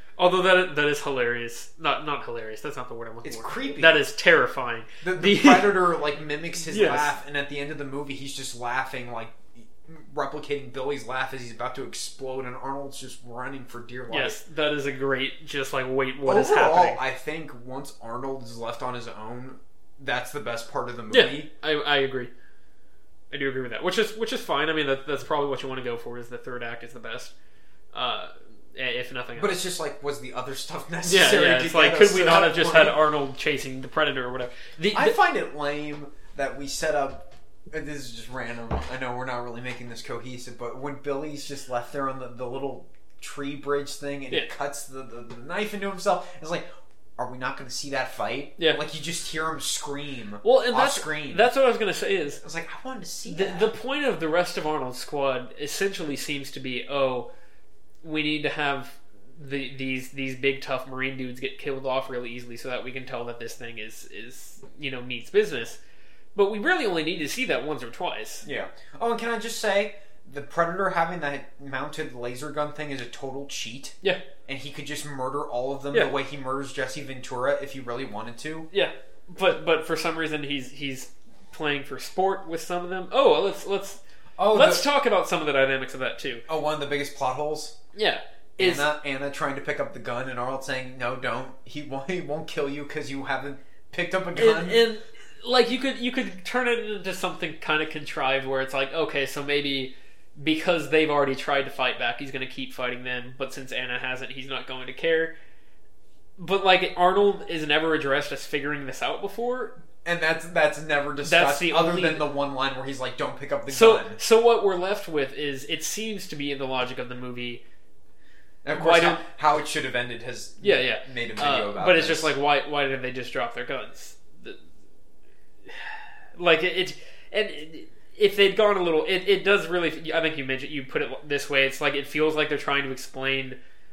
Although that that is hilarious. Not not hilarious. That's not the word I'm looking It's for. creepy. That is terrifying. The, the The- predator like mimics his Yes. laugh, and at the end of the movie, he's just laughing like replicating Billy's laugh as he's about to explode, and Arnold's just running for dear life. Yes, that is a great. Just like wait, what is Overall, happening? I think once Arnold is left on his own, that's the best part of the movie. Yeah, I, I agree. I do agree with that. Which is which is fine. I mean, that, that's probably what you want to go for. Is the third act is the best. Uh, if nothing But else. it's just like, was the other stuff Yeah, necessary? yeah. to It's get like, us could to we not that have just point? had Arnold chasing the predator or whatever? The, I the- find it lame that we set up. and This is just random. I know we're not really making this cohesive, but when Billy's just left there on the, the little tree bridge thing and he Yeah. cuts the, the, the knife into himself, it's like, are we not going to see that fight? Yeah. Like you just hear him scream well, and off that's screen. that's what I was gonna say is I was like, I wanted to see The, that. the point of the rest of Arnold's squad essentially seems to be, oh, we need to have the, these these big tough marine dudes get killed off really easily so that we can tell that this thing is is you know means business. But we really only need to see that once or twice. yeah. Oh, and can I just say, the Predator having that mounted laser gun thing is a total cheat, Yeah, and he could just murder all of them Yeah. the way he murders Jesse Ventura if he really wanted to. yeah. But but for some reason he's he's playing for sport with some of them. Oh, well, let's let's Oh, let's talk about some of the dynamics of that too. Oh, one of the biggest plot holes. Yeah, is Anna, Anna trying to pick up the gun, and Arnold saying, "No, don't. He won't. He won't kill you because you haven't picked up a gun." and, and like you could you could turn it into something kind of contrived where it's like okay so maybe because they've already tried to fight back, he's going to keep fighting them. But since Anna hasn't, he's not going to care. But like Arnold is never addressed as figuring this out before. and that's that's never discussed the other only- than the one line where he's like, "Don't pick up the So gun." so what we're left with is it seems to be in the logic of the movie. And of why course, how, don't- how it should have ended has Yeah, yeah. made a video Uh, about. but it's this. just like why why did they just drop their guns? The- Like it, it and it- if they'd gone a little, it, it does really. I think you mentioned you put it this way. It's like it feels like they're trying to explain